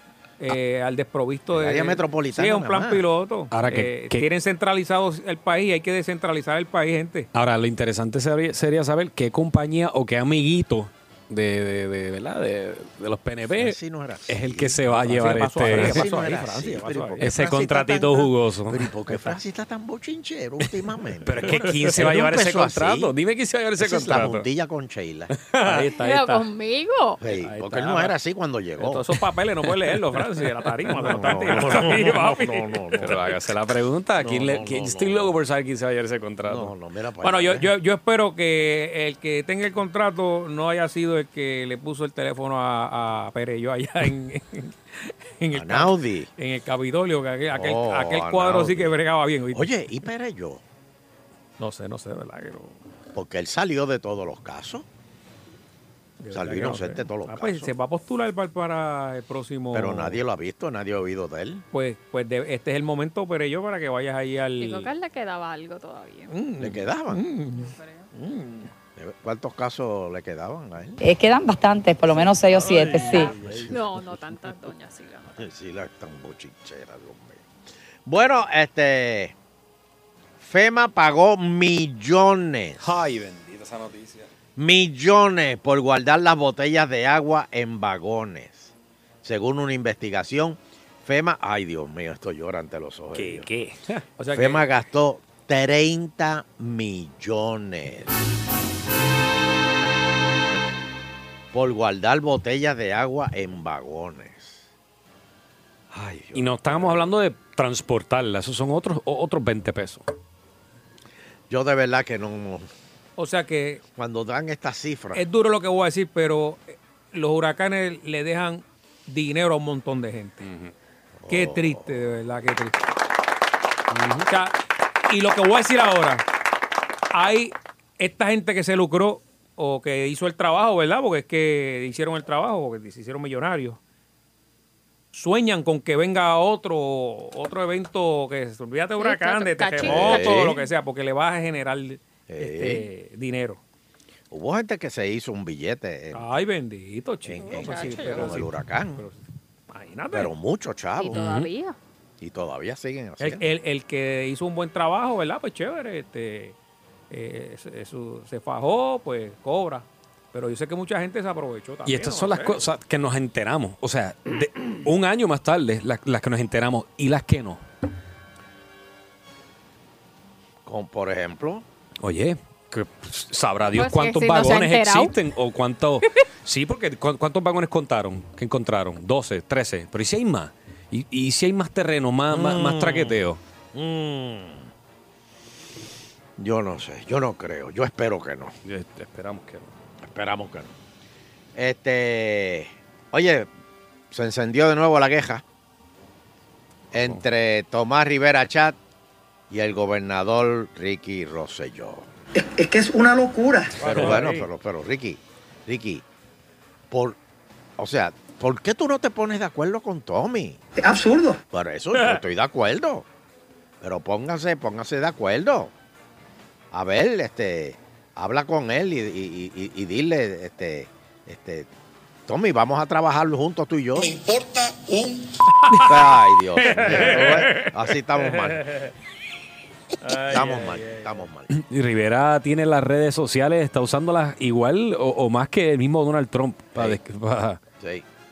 eh, al desprovisto el de. área metropolitana Sí, es un nada plan más. piloto. Ahora que- Eh, que- Tienen centralizado el país, hay que descentralizar el país, gente. Ahora, lo interesante sería, sería saber qué compañía o qué amiguito de, de, de, ¿verdad? de, de los PNP Así no era así. es el que se va a Así llevar pasó ahora, este, así no era así, ese pero ¿y por qué Francis ese está contratito tan- jugoso. Pero ¿y por qué Francis está tan bochinchero últimamente? Pero es que ¿quién se va a Él llevar ese empezó así. contrato? Dime quién se va a llevar ese Esa es contrato. la puntilla con Sheila. Ahí está, ahí Pero está. conmigo. Sí, porque él está. no era así cuando llegó. Todos esos papeles no puedes leerlos, Francis, de la tarima. de la tarima, no, de la tarima, no, no, papi. Pero hágase la pregunta. ¿a ¿quién le, quién- estoy loco por saber quién se va a llevar ese contrato. No, no, mira para eh. Bueno, yo, yo, yo espero que el que tenga el contrato no haya sido el que le puso el teléfono a, a Perello allá en, en- en el, Anaudi. en el Capitolio, que aquel, aquel- Oh, aquel Anaudi. cuadro sí que bregaba bien. ¿oíste? Oye, ¿y Perello? No sé, no sé, ¿verdad? Que no- Porque él salió de todos los casos. de Salió verdad que no sé. inocente de todos los Ah, casos. pues, se va a postular pa- para, el próximo... Pero nadie lo ha visto, nadie ha oído de él. Pues, pues de- este es el momento, Perello, para que vayas ahí Digo que a al... él le quedaba algo todavía. Mm. ¿Le quedaban? Mm. Mm. ¿Cuántos casos le quedaban a él? Eh, quedan bastantes, por lo menos seis o siete, sí. No, no tantas doñas, sí, no. Sí, la tan bochinchera, Dios mío. Bueno, este. FEMA pagó millones. Ay, bendita esa noticia. millones por guardar las botellas de agua en vagones, según una investigación FEMA, ay Dios mío, esto llora ante los ojos. de Dios. ¿Qué? O sea que- FEMA gastó 30 millones por guardar botellas de agua en vagones. Y no estábamos hablando de transportarla, esos son otros, o- otros 20 pesos. Yo de verdad que no... O sea que Cuando dan estas cifras... es duro lo que voy a decir, pero eh, los huracanes le dejan dinero a un montón de gente. Qué triste, de verdad, qué triste. O sea, y lo que voy a decir ahora, hay esta gente que se lucró o que hizo el trabajo, ¿verdad? Porque es que hicieron el trabajo, porque se hicieron millonarios. Sueñan con que venga otro otro evento que se olvídate Sí, de huracán, de cachín, terremoto, cachín. lo que sea, porque le va a generar este, dinero. Hubo gente que se hizo un billete en- Ay, bendito, chico. en- pues Ah, sí, con pero sí. el huracán. Pero- imagínate. Pero mucho, chavo. Y todavía. Y todavía siguen haciendo. El, el- el que hizo un buen trabajo, ¿verdad? Pues chévere, este, eh, se, su- se fajó, pues cobra. Pero yo sé que mucha gente se aprovechó también. Y estas no son las sé. cosas que nos enteramos. O sea, de- un año más tarde, las, las que nos enteramos y las que no. Con, por ejemplo, Oye, que sabrá Dios Pues, cuántos si no se ha vagones enterado. existen o cuántos. sí, porque cu- ¿cuántos vagones contaron? que encontraron? 12, 13. Pero ¿y si hay más? ¿Y, y si hay más terreno, más, más, más Mm. traqueteo? yo no sé, yo no creo, yo espero que no. Esperamos que no. Esperamos que no. Este, oye, se encendió de nuevo la queja entre Tomás Rivera Chat y el gobernador Ricky Rosselló. Es que es una locura. Pero bueno, pero, pero Ricky, Ricky, por, o sea, ¿por qué tú no te pones de acuerdo con Tommy? Es absurdo. Para eso yo estoy de acuerdo. Pero póngase, póngase de acuerdo. A ver, este, habla con él y, y- y- y dile, este, este, Tommy, vamos a trabajar juntos tú y yo. Me importa un. Ay, Dios. mío, tú ves, Así estamos mal. Estamos mal, estamos mal. Y Rivera tiene las redes sociales, está usándolas igual o, o más que el mismo Donald Trump para, des- para- Sí.